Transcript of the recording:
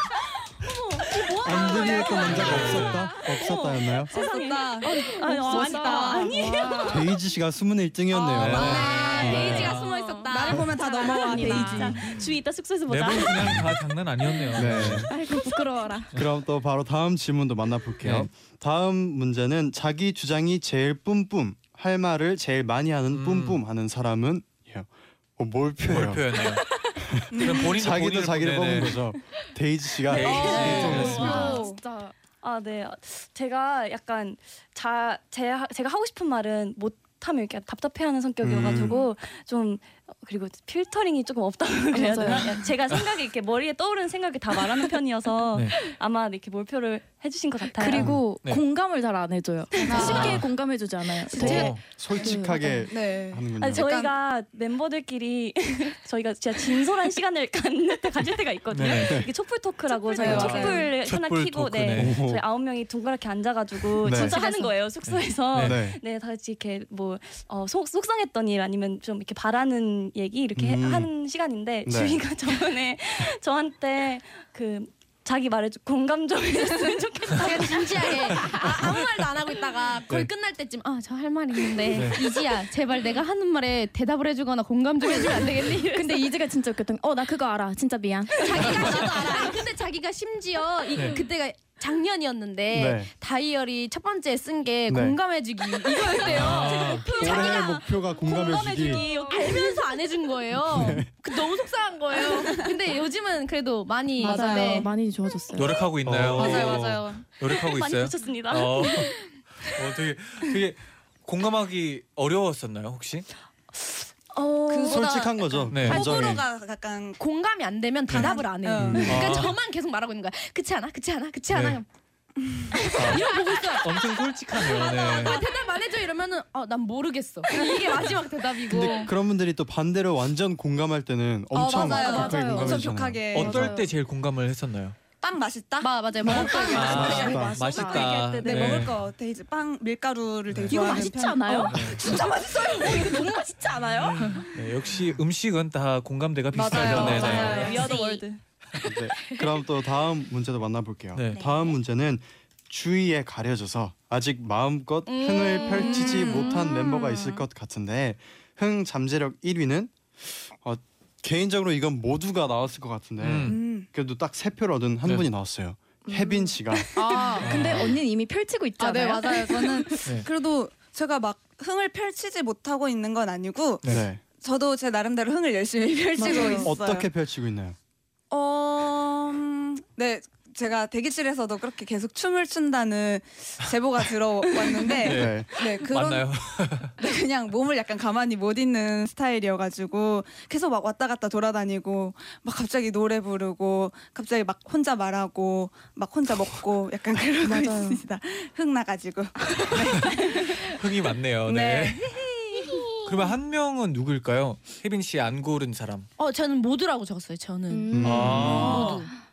안 들리던 남자가 없었다? 없었다였나요? 없었다. 아, 어, 아니다. 아니 데이지 씨가 숨은 1등이었네요. 네. 아, 베이지가 숨어 있었다. 나를 보면 다 넘어와 베이지. 주위 있다 숙소에서 보자. 랩은 네 그냥 다 장난 아니었네요. 아이고 부끄러워라. 그럼 또 바로 다음 질문도 만나볼게요. 네. 다음 문제는 자기 주장이 제일 뿜뿜 할 말을 제일 많이 하는 음. 뿜뿜 하는 사람은 예. 어, 뭘 표현해요? 뭘 표현해요? 그럼 본인도 자기도 본인을 자기를 보내네. 뽑은 거죠. 데이지 씨가 데이지 씨가 습니다 오. 진짜. 아, 네. 제가 약간 자, 제, 제가 하고 싶은 말은 못 하면 이렇게 답답해하는 성격이어가지고 좀 어, 그리고 필터링이 조금 없다고 그래야 되나? 제가 생각이 이렇게 머리에 떠오르는 생각이 다 말하는 편이어서 네. 아마 이렇게 몰표를 해주신 것 같아요. 그리고 네. 공감을 잘 안 해줘요. 아. 쉽게 공감해주지 않아요. 네. 되게 어, 솔직하게 네. 하는군요. 아니, 저희가 멤버들끼리 저희가 진짜 진솔한 시간을 갖는 때 가질 때가 있거든요. 네. 이게 촛불 토크라고 촛불 저희가 토크. 촛불 하나 촛불 키고 토크, 네. 네. 저희 아홉 명이 동그랗게 앉아가지고 네. 진짜 하는 거예요 숙소에서. 네. 네. 네, 다 같이 이렇게 뭐 어, 속, 속상했던 일 아니면 좀 이렇게 바라는 얘기 이렇게 해- 음. 하는 시간인데 네. 주희가 저번에 저한테 그 자기 말에 좀 공감 좀 해줬으면 좋겠다. 제가 진지하게 아, 아무 말도 안 하고 있다가 거의 네. 끝날 때쯤 아 저 할 말 있는데 이지야 제발 내가 하는 말에 대답을 해주거나 공감 좀 해주면 안 되겠니? 근데 이즈가 진짜 웃겼던 게 어 나 그거 알아. 진짜 미안. 자기가 하도 알아. 근데 자기가 심지어 이, 네. 그때가 작년이었는데 네. 다이어리 첫 번째 쓴 게 네. 공감해주기 아, 이거였대요. 그 올해의 자기가 목표가 공감해주기. 아, 알면서 안 해준 거예요. 네. 그 너무 속상한 거예요. 근데 요즘은 그래도 많이 맞아요. 네. 많이 좋아졌어요. 노력하고 있나요? 어. 맞아요, 맞아요. 노력하고 많이 있어요. 고쳤습니다. 아, 어. 어 되게 되게 공감하기 어려웠었나요 혹시? 어, 솔직한 거죠. 네. 감정이. 아, 호불호가 약간 공감이 안 되면 대답을 안 해요. 음. 그러니까 아. 저만 계속 말하고 있는 거야. 그치 않아? 그치 않아? 그치 않아? 네. 이러고 보고 있어요. 엄청 솔직하네요. 네. 왜 아, 대답 안 해줘 이러면은 어, 난 모르겠어. 이게 마지막 대답이고. 근데 그런 분들이 또 반대로 완전 공감할 때는 엄청 어, 맞아요, 격하게 맞아요. 엄청 공감해주잖아요. 격하게 어떨 때 제일 공감을 했었나요? 빵 맛있다. 마, 맞아요. 먹을 거 빵 아, 맛있다. 맛있다. 맛있다. 네, 먹을 거 데이지 빵 밀가루를 되게 이거 좋아하는 맛있지 편. 않아요? 진짜 맛있어요. 이거 너무 맛있지 않아요? 네, 역시 음식은 다 공감대가 비슷하죠. 맞아요, 네, 네. 맞아요. 위아더 월드. 네. 그럼 또 다음 문제도 만나볼게요. 네. 다음 문제는 주위에 가려져서 아직 마음껏 흥을 펼치지 못한 멤버가 있을 것 같은데 흥 잠재력 1위는 어, 개인적으로 이건 모두가 나왔을 것 같은데 음. 음. 그래도 딱 세 표를 얻은 한 네. 분이 나왔어요. 혜빈 씨가 아, 근데 언니는 이미 펼치고 아, 있잖아요. 네, 맞아요. 저는 네. 그래도 제가 막 흥을 펼치지 못하고 있는 건 아니고 네. 저도 제 나름대로 흥을 열심히 펼치고 맞아요. 있어요. 어떻게 펼치고 있나요? 어, 음, 네, 제가 대기실에서도 그렇게 계속 춤을 춘다는 제보가 들어왔는데, 네. 네. 그런 맞나요? 네, 그냥 몸을 약간 가만히 못 있는 스타일이어가지고 계속 막 왔다 갔다 돌아다니고 막 갑자기 노래 부르고 갑자기 막 혼자 말하고 막 혼자 먹고 약간 그러고 맞아요. 있습니다. 흥 나가지고. 흥이 많네요. 네. 그러면 한 명은 누굴까요? 혜빈 씨 안 고른 사람. 어, 저는 모두라고 적었어요. 저는. 음. 아.